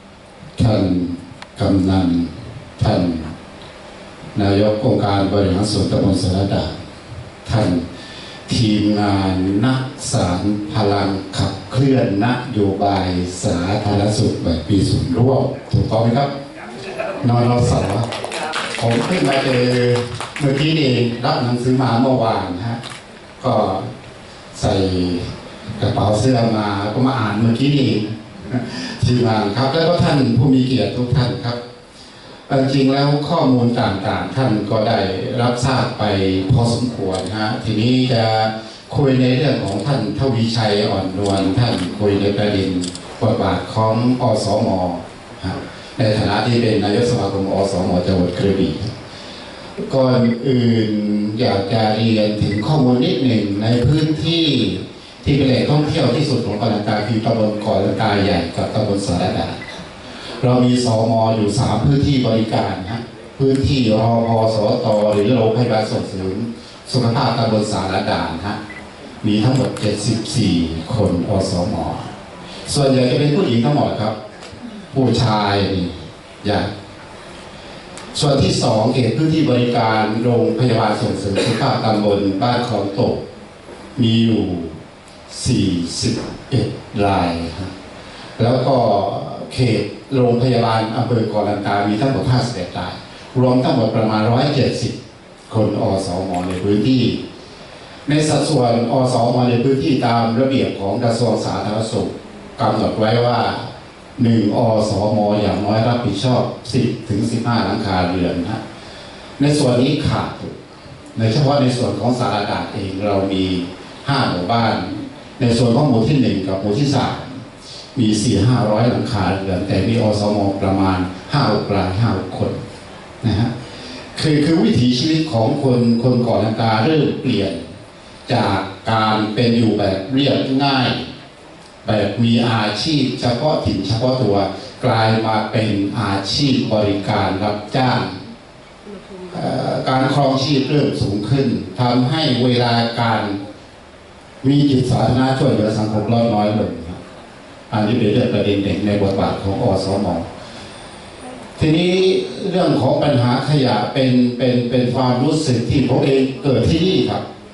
ท่านกำนัน ท่าน นายกองค์การบริหารส่วนตำบลสารดา ท่านทีมงานนักสารพลังขับเคลื่อนนโยบายสาธารณสุขแบบปีศูนย์ร่วมถูกต้องไหมครับ นอนรอสอผมเพิ่งมาเจอเมื่อกี้นี่เองรับหนังสือมาเมื่อวานฮะ ก็ใส่ กระเป๋าเสื้อมาก็มาอ่านเมื่อกี้นี่ทีมงานครับ แล้วก็ท่านผู้มีเกียรติทุกท่านครับจริงแล้วข้อมูลต่างๆ ท่านก็ได้รับทราบไปพอสมควรฮะทีนี้จะคุยในเรื่องของท่านทวีชัยอ่อนนวลท่านคุยในประเด็นบทบาทของอสมในฐานะที่เป็นนายกสมาคมอสมจังหวัดกระบี่ก่อนอื่นอยากจะเรียนถึงข้อมูลนิดหนึ่งในพื้นที่ ที่เป็นแหล่งท่องเที่ยวที่สุดของกาญจนาคือตำบลก่อนตาใหญ่กับตำบลสารดาเรามีสอมอยู่สามพื้นที่บริการฮะพื้นที่รอพอสตหรือโรงพยาบาลส่งเสริมสุขภาพตำบลสารดาฮะมีทั้งหมด 74 คนอสมส่วนใหญ่จะเป็นผู้หญิงทั้งหมดครับ ผู้ชายนี่อย่างส่วนที่สองเขตพื้นที่บริการโรงพยาบาลส่งเสริมสุขภาพตำบลบ้านคลองตก มีอยู่ 41รายครับแล้วก็เขตโรงพยาบาลอำเภอกอลันตามีทั้งหมด51ราย รวมทั้งหมดประมาณ 170 คนอสมในพื้นที่ ในสัดส่วนอสมในพื้นที่ตามระเบียบของกระทรวงสาธารณสุขกำหนดไว้ว่าหนึ่งอสมอย่างน้อยรับผิดชอบ 10 ถึง 15 หลังคาเรือนนะในส่วนนี้ขาดอยู่ในเฉพาะในส่วนของสารดาษเองเรามี 5 หมู่บ้าน ในส่วนของหมู่ที่1กับหมู่ที่3มี4 500หลังคาเรือนแต่มีอสมประมาณ5 6ราย5 6คนนะฮะคือคือวิถีชีวิตของคนคนก่อนลังกาเริ่มเปลี่ยนจากการเป็นอยู่แบบเรียบง่าย แบบมีอาชีพเฉพาะถิ่นเฉพาะตัว กลายมาเป็นอาชีพบริการรับจ้างการครองชีพเริ่มสูงขึ้นทำให้เวลาการ มีจิตสาธารณะช่วยเหลือสังคมลดน้อยลงครับอันนี้เป็นเรื่องประเด็นเด่นในบทบาทของอสมทีนี้เรื่องของปัญหาขยะเป็นเป็นเป็นความรู้สึกที่ผมเองเกิดที่นี่ครับ